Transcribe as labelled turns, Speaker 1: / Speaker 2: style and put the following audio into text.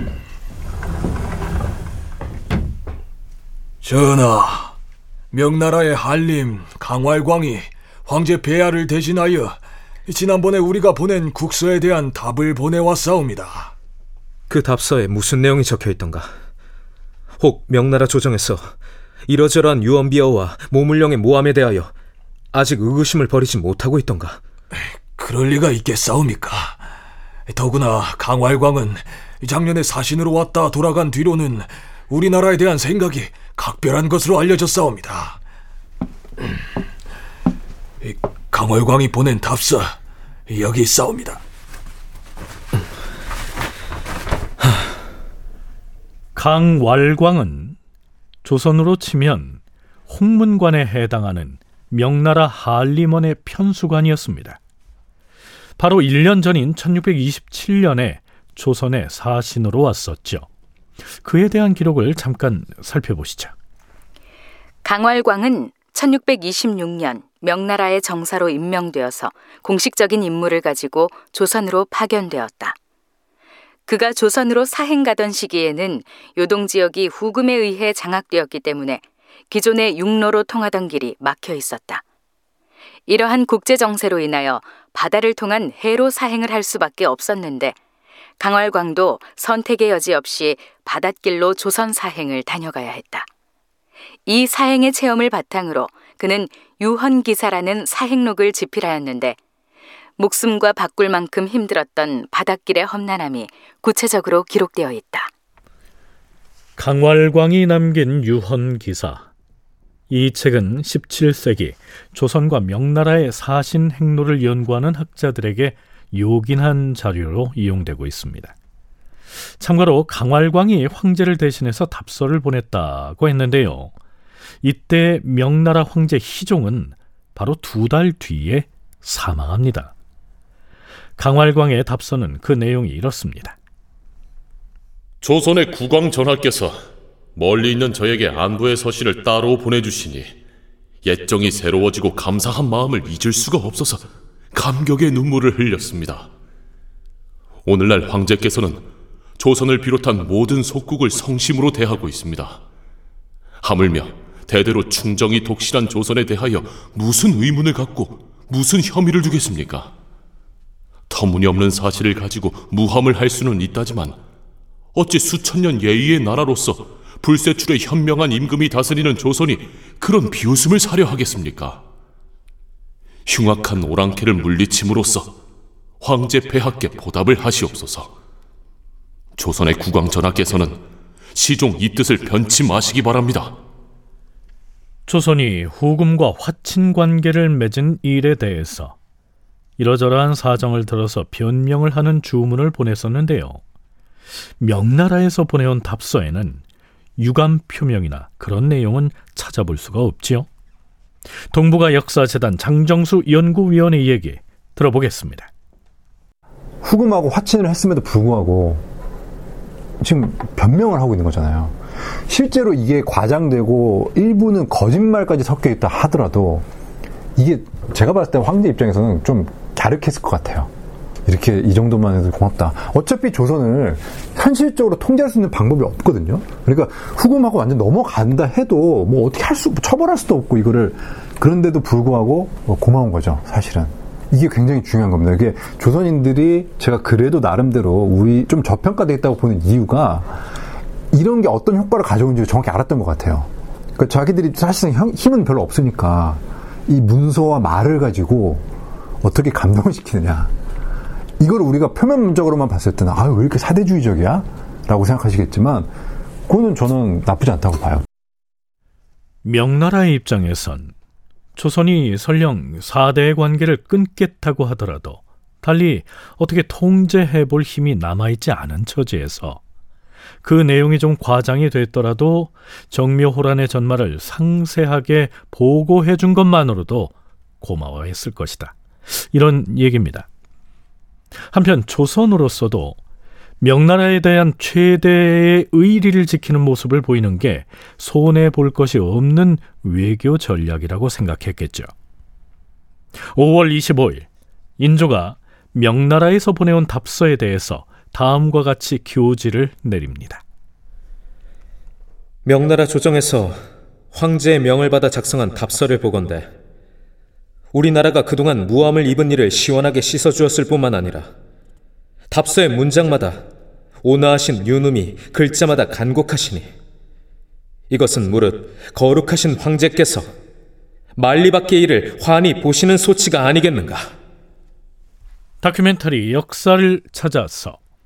Speaker 1: 전하, 명나라의 한림 강활광이 황제 폐하를 대신하여 지난번에 우리가 보낸 국서에 대한 답을 보내왔사옵니다.
Speaker 2: 그 답서에 무슨 내용이 적혀 있던가? 혹 명나라 조정에서 이러저러한 유언비어와 모물령의 모함에 대하여 아직 의구심을 버리지 못하고 있던가?
Speaker 1: 그럴 리가 있겠사옵니까? 더구나 강활광은 작년에 사신으로 왔다 돌아간 뒤로는 우리나라에 대한 생각이 각별한 것으로 알려졌사옵니다. 이 강월광이 보낸 답서 여기 있사옵니다.
Speaker 3: 강왈광은 조선으로 치면 홍문관에 해당하는 명나라 한림원의 편수관이었습니다. 바로 1년 전인 1627년에 조선에 사신으로 왔었죠. 그에 대한 기록을 잠깐 살펴보시죠.
Speaker 4: 강활광은 1626년 명나라의 정사로 임명되어서 공식적인 임무를 가지고 조선으로 파견되었다. 그가 조선으로 사행 가던 시기에는 요동 지역이 후금에 의해 장악되었기 때문에 기존의 육로로 통하던 길이 막혀 있었다. 이러한 국제 정세로 인하여 바다를 통한 해로 사행을 할 수밖에 없었는데 강활광도 선택의 여지 없이 바닷길로 조선 사행을 다녀가야 했다. 이 사행의 체험을 바탕으로 그는 유헌기사라는 사행록을 집필하였는데 목숨과 바꿀 만큼 힘들었던 바닷길의 험난함이 구체적으로 기록되어 있다.
Speaker 3: 강활광이 남긴 유헌기사. 이 책은 17세기 조선과 명나라의 사신 행로를 연구하는 학자들에게 요긴한 자료로 이용되고 있습니다. 참고로 강활광이 황제를 대신해서 답서를 보냈다고 했는데요. 이때 명나라 황제 희종은 바로 두 달 뒤에 사망합니다. 강활광의 답서는 그 내용이 이렇습니다.
Speaker 5: 조선의 국왕 전하께서 멀리 있는 저에게 안부의 서신을 따로 보내주시니 옛정이 새로워지고 감사한 마음을 잊을 수가 없어서 감격의 눈물을 흘렸습니다. 오늘날 황제께서는 조선을 비롯한 모든 속국을 성심으로 대하고 있습니다. 하물며 대대로 충정이 독실한 조선에 대하여 무슨 의문을 갖고 무슨 혐의를 두겠습니까? 터무니없는 사실을 가지고 무함을 할 수는 있다지만 어찌 수천 년 예의의 나라로서 불세출의 현명한 임금이 다스리는 조선이 그런 비웃음을 사려 하겠습니까? 흉악한 오랑캐를 물리침으로써 황제 폐하께 보답을 하시옵소서. 조선의 국왕 전하께서는 시종 이 뜻을 변치 마시기 바랍니다.
Speaker 3: 조선이 후금과 화친 관계를 맺은 일에 대해서 이러저러한 사정을 들어서 변명을 하는 주문을 보냈었는데요. 명나라에서 보내온 답서에는 유감 표명이나 그런 내용은 찾아볼 수가 없지요. 동북아 역사재단 장정수 연구위원의 얘기 들어보겠습니다.
Speaker 6: 후금하고 화친을 했음에도 불구하고 지금 변명을 하고 있는 거잖아요. 실제로 이게 과장되고 일부는 거짓말까지 섞여 있다 하더라도 이게 제가 봤을 때 황제 입장에서는 좀 갸륵했을 것 같아요. 이렇게 이 정도만 해도 고맙다. 어차피 조선을 현실적으로 통제할 수 있는 방법이 없거든요. 그러니까 후금하고 완전 넘어간다 해도 뭐 어떻게 할 수, 처벌할 수도 없고 이거를 그런데도 불구하고 뭐 고마운 거죠, 사실은. 이게 굉장히 중요한 겁니다. 이게 조선인들이 제가 그래도 나름대로 우리 좀 저평가되어 있다고 보는 이유가 이런 게 어떤 효과를 가져오는지 정확히 알았던 것 같아요. 그러니까 자기들이 사실상 힘은 별로 없으니까 이 문서와 말을 가지고 어떻게 감동을 시키느냐. 이걸 우리가 표면적으로만 봤을 때는 아, 왜 이렇게 사대주의적이야? 라고 생각하시겠지만 그거는 저는 나쁘지 않다고 봐요.
Speaker 3: 명나라의 입장에선 조선이 설령 사대의 관계를 끊겠다고 하더라도 달리 어떻게 통제해 볼 힘이 남아있지 않은 처지에서 그 내용이 좀 과장이 됐더라도 정묘호란의 전말을 상세하게 보고해 준 것만으로도 고마워했을 것이다. 이런 얘기입니다. 한편 조선으로서도 명나라에 대한 최대의 의리를 지키는 모습을 보이는 게 손해 볼 것이 없는 외교 전략이라고 생각했겠죠. 5월 25일 인조가 명나라에서 보내온 답서에 대해서 다음과 같이 교지를 내립니다.
Speaker 2: 명나라 조정에서 황제의 명을 받아 작성한 답서를 보건대 우리나라가 그동안 무함을 입은 일을 시원하게 씻어주었을 뿐만 아니라 답서의 문장마다 온화하신 유눔이 글자마다 간곡하시니 이것은 무릇 거룩하신 황제께서 만리밖의 일을 환히 보시는 소치가 아니겠는가.
Speaker 3: 다큐멘터리 역사를 찾아서